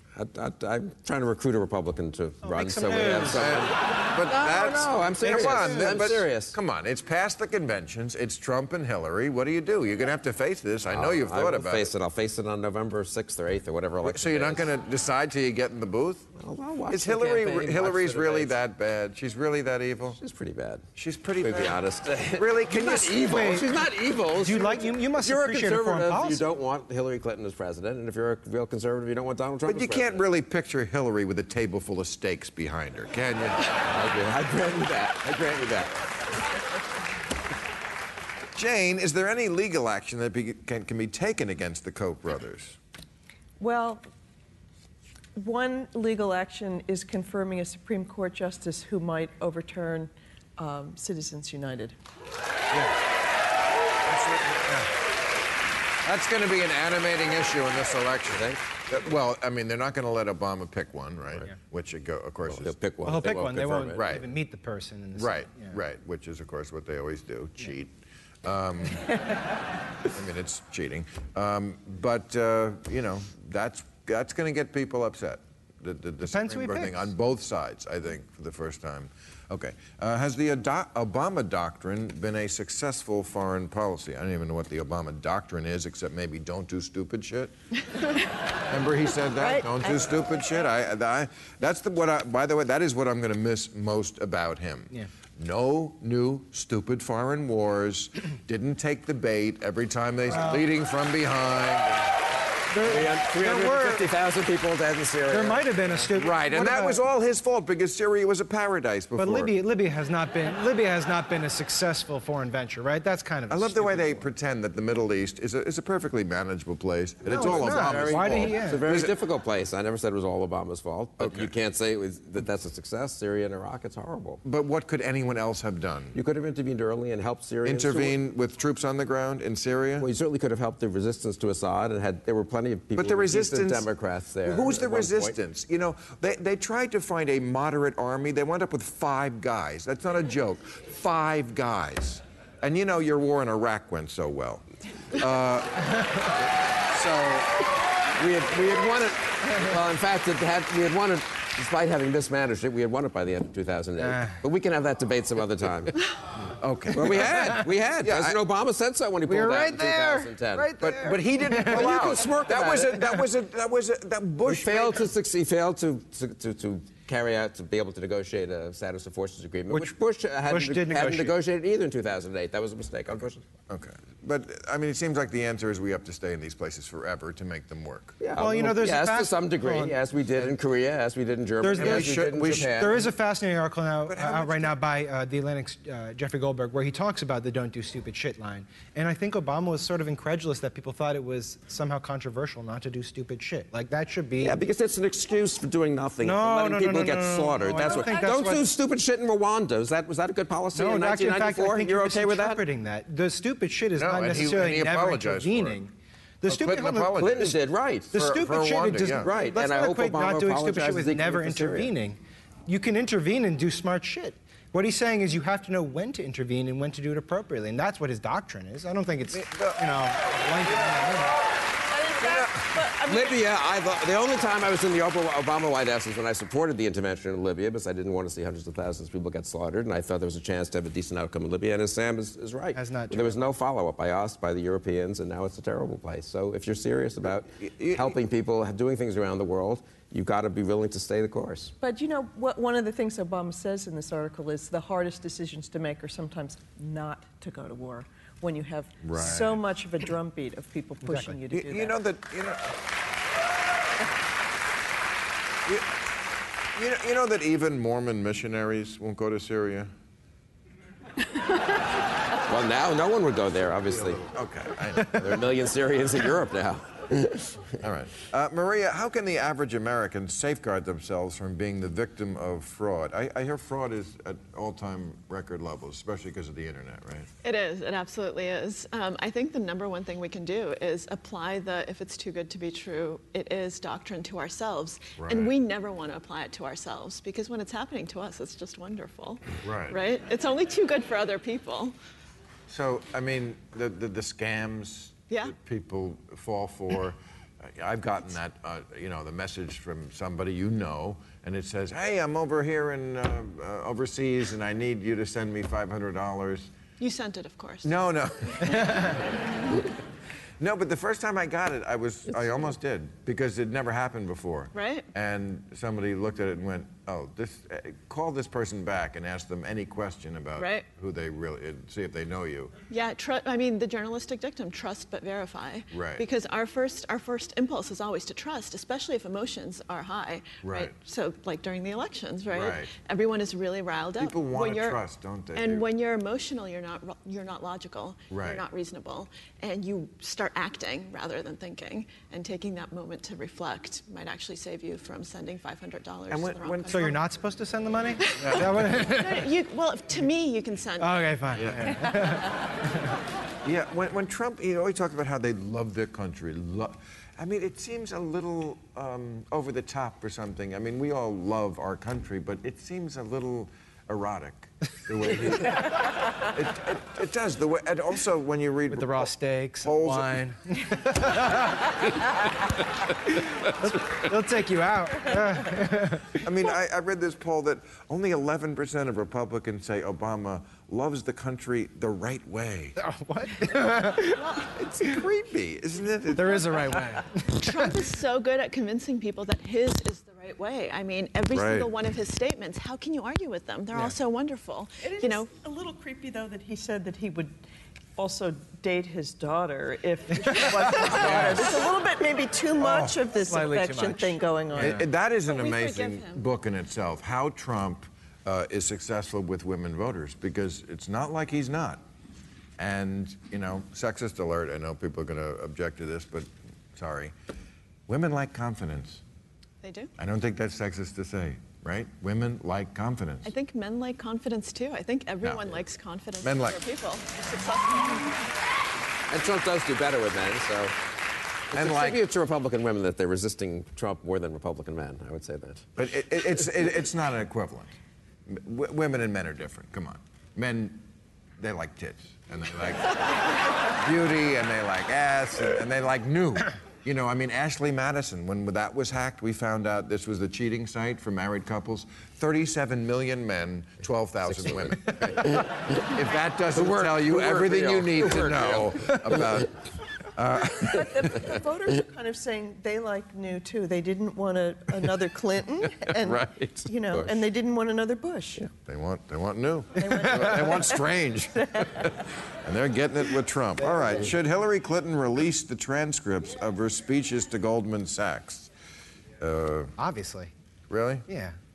I, I, I'm trying to recruit a Republican to run. Oh, make some So we have moves. some. And- but that's, no, I'm serious. Come on, I'm but- serious. Come on, it's past the conventions. It's Trump and Hillary. What do you do? You're going to have to face this. I know you've Oh, I thought will about face it. it. I'll face it on November 6th or 8th or whatever. election So you're day not is. going to decide till you get in the booth? I'll- I'll watch is the Hillary campaign, watch the Hillary's really debates. that bad? She's really that evil? She's pretty bad. She's pretty To bad. be honest. Really? She's Can not you evil. She's not evil. Do She- you like- you- you must if you're appreciate a her foreign conservative, policy. You don't want Hillary Clinton as president, and if you're a real conservative, you don't want Donald Trump. But as you can't president. really picture Hillary with a table full of steaks behind her, can you? I, agree. I grant you that. I grant you that. Jane, is there any legal action that be, can, can be taken against the Koch brothers? Well, one legal action is confirming a Supreme Court justice who might overturn um, Citizens United. That's going to be an animating issue in this election. Think? Uh, Well, I mean, they're not going to let Obama pick one, right? Which, it go, of course, He'll is pick one. Well, he'll They pick won't one. They confirm won't it. Right. even meet the person. In the right, Senate. Yeah. right. Which is, of course, what they always do: cheat. Um, I mean, it's cheating. Um, but uh, you know, that's that's going to get people upset. The, the, the Depends Supreme who he Court thing picks. on both sides, I think, for the first time. Okay, uh, has the Ado- Obama doctrine been a successful foreign policy? I don't even know what the Obama doctrine is, except maybe don't do stupid shit. Remember he said that? Right. Don't do stupid shit. I, I, that's the what I, by the way, that is what I'm going to miss most about him. Yeah. No new stupid foreign wars. Didn't take the bait every time they leading from behind. There were- 350,000 people dead in Syria. There might have been a student. Right, and What that about- was all his fault because Syria was a paradise before. But Libya, Libya has not been Libya has not been a successful foreign venture, right? That's kind of. I a love the way they stupid war. pretend that the Middle East is a, is a perfectly manageable place, and it's No, all it's not. Obama's Why fault. did he- yeah. It's a very difficult place. I never said it was all Obama's fault, but you can't say it was, that that's a success. Syria and Iraq, it's horrible. But what could anyone else have done? You could have intervened early and helped Syria. Intervene with troops on the ground in Syria? Well, you certainly could have helped the resistance to Assad, and had there were plenty of people. But the who were decent resistance. Democrats there. Who's the at one point. resistance? You know, they, they tried to find a moderate army. They wound up with five guys. That's not a joke. Five guys. And you know, your war in Iraq went so well. Uh, so, We had, we had won it. Well, in fact, it had, we had won it despite having mismanaged it. We had won it by the end of 2008. Ah. But we can have that debate some other time. okay. well, we had. We had. Yeah, President Obama said so when he pulled We were out right in there, 2010. right But, but he didn't But pull you out. can smirk that about was a it. that was a that was a that He Bush failed to succeed, he failed to, to, to, to carry out, to be able to negotiate a status of forces agreement, which, Which Bush hadn't, Bush did hadn't negotiate. negotiated either in 2008. That was a mistake on Bush's part. Okay, but I mean, it seems like the answer is we have to stay in these places forever to make them work. Yeah, Well, you know, there's a yes, to fact- some degree, hold on. as we did in Korea, as we did in Germany, There's- as there's- we should- did in we should- Japan. There is a fascinating article now, But how out much right now by uh, the Atlantic's uh, Jeffrey Goldberg, where he talks about the "Don't do stupid shit" line, and I think Obama was sort of incredulous that people thought it was somehow controversial not to do stupid shit. Like that should be. Yeah, because it's an excuse for doing nothing, No, for letting no, no, people no, get no, no, slaughtered. no, I that's don't what. think that's don't do what- stupid shit in Rwanda. Is that was that a good policy no, in doc- in fact, I 1994? think You're you're okay with that? misinterpreting that. The stupid shit is No, not and he- necessarily and he never apologized for it. intervening. The Well, stupid Clinton apologized. Clinton did right. The For- stupid for shit Rwanda, is yeah. Right, Let's and I not hope equate not Obama doing stupid shit apologizes with equally never for Syria. intervening. You can intervene and do smart shit. What he's saying is you have to know when to intervene and when to do it appropriately, and that's what his doctrine is. I don't think it's you know. blanket on the middle. But in fact, but, I mean, Libya, I, vo- the only time I was in the Obama, Obama White House was when I supported the intervention in Libya because I didn't want to see hundreds of thousands of people get slaughtered, and I thought there was a chance to have a decent outcome in Libya. And as Sam is, is right, Has not there was no follow up by us, by the Europeans, and now it's a terrible place. So if you're serious about helping people, doing things around the world, you've got to be willing to stay the course. but you know, what, one of the things Obama says in this article is the hardest decisions to make are sometimes not to go to war when you have so much of a drumbeat of people pushing you to You, do you that. know that you know. You- You know, you know that even Mormon missionaries won't go to Syria? Well, now no one would go there, obviously. Okay, I know. There are a million Syrians in Europe now. All right. Uh, Maria, how can the average American safeguard themselves from being the victim of fraud? I, I hear fraud is at all time record levels, especially because of the internet, right? It is. It absolutely is. Um, I think the number one thing we can do is apply the if it's too good to be true, it is doctrine to ourselves. Right. And we never want to apply it to ourselves because when it's happening to us, it's just wonderful. Right. Right? It's only too good for other people. So, I mean, the, the, the scams Yeah. that people fall for. I- I've gotten that, uh, you know, the message from somebody you know, and it says, "Hey, I'm over here in uh, uh, overseas, and I need you to send me $500." You sent it, of course. No, no. no, but the first time I got it, I was I almost did because it never happened before. Right. And somebody looked at it and went, "Oh, this uh, call this person back and ask them any question about Right. who they really and see if they know you." Yeah, tru- I mean the journalistic dictum: trust but verify. Right. Because our first our first impulse is always to trust, especially if emotions are high. Right. So like during the elections, right? Right. Everyone is really riled up. People When wanna you're- trust, don't they? And They- when you're emotional, you're not ro- you're not logical. Right. You're not reasonable, and you start acting rather than thinking. And taking that moment to reflect might actually save you from sending $500 And when- to the wrong when- country. So you're not supposed to send the money? That would- No, no, you, well, to me, you can send. okay, fine. Yeah. Yeah, when, when Trump, he always talked about how they love their country. Lo- I mean, it seems a little um, over the top or something. I mean, we all love our country, but it seems a little erotic the way he. it, it, it does. The way, and also when you read With the raw steaks, and polls- wine. they'll, they'll take you out. I mean, I, I read this poll that only 11% of Republicans say Obama loves the country the right way. what? It's creepy, isn't it? It- There is a right way. Trump is so good at convincing people that his is the right way. I mean, every Right. single one of his statements, how can you argue with them? They're all so wonderful. It is You know, a little creepy though that he said that he would also date his daughter if she wasn't his daughter. There's a little bit, maybe too much of this slightly too affection much. thing going on. Oh. It- it- that is an But we forgive amazing him. book in itself. How Trump uh, is successful with women voters because it's not like he's not. And you know, sexist alert. I know people are going to object to this, but sorry, women like confidence. they do. I don't think that's sexist to say, right? Women like confidence. I think men like confidence too. I think everyone likes confidence. Men in like- other people. Successful. And Trump does do better with men, so. It's And a like- tribute to Republican women that they're resisting Trump more than Republican men. I would say that. But it, it, it's it, it's not an equivalent. M- W- women and men are different. Come on, men, they like tits and they like beauty and they like ass and, and they like new. You know, I mean, Ashley Madison. When that was hacked, we found out this was the cheating site for married couples. 37 million men, 12,000 women. if that doesn't tell you the word everything you real. need The to word know about But the, the voters are kind of saying they like new too. They didn't want a, another Clinton, and Right. you know, Bush. and they didn't want another Bush. They want they want new. They want, strange. and they're getting it with Trump. All right. Should Hillary Clinton release the transcripts of her speeches to Goldman Sachs? Obviously. Really? Yeah.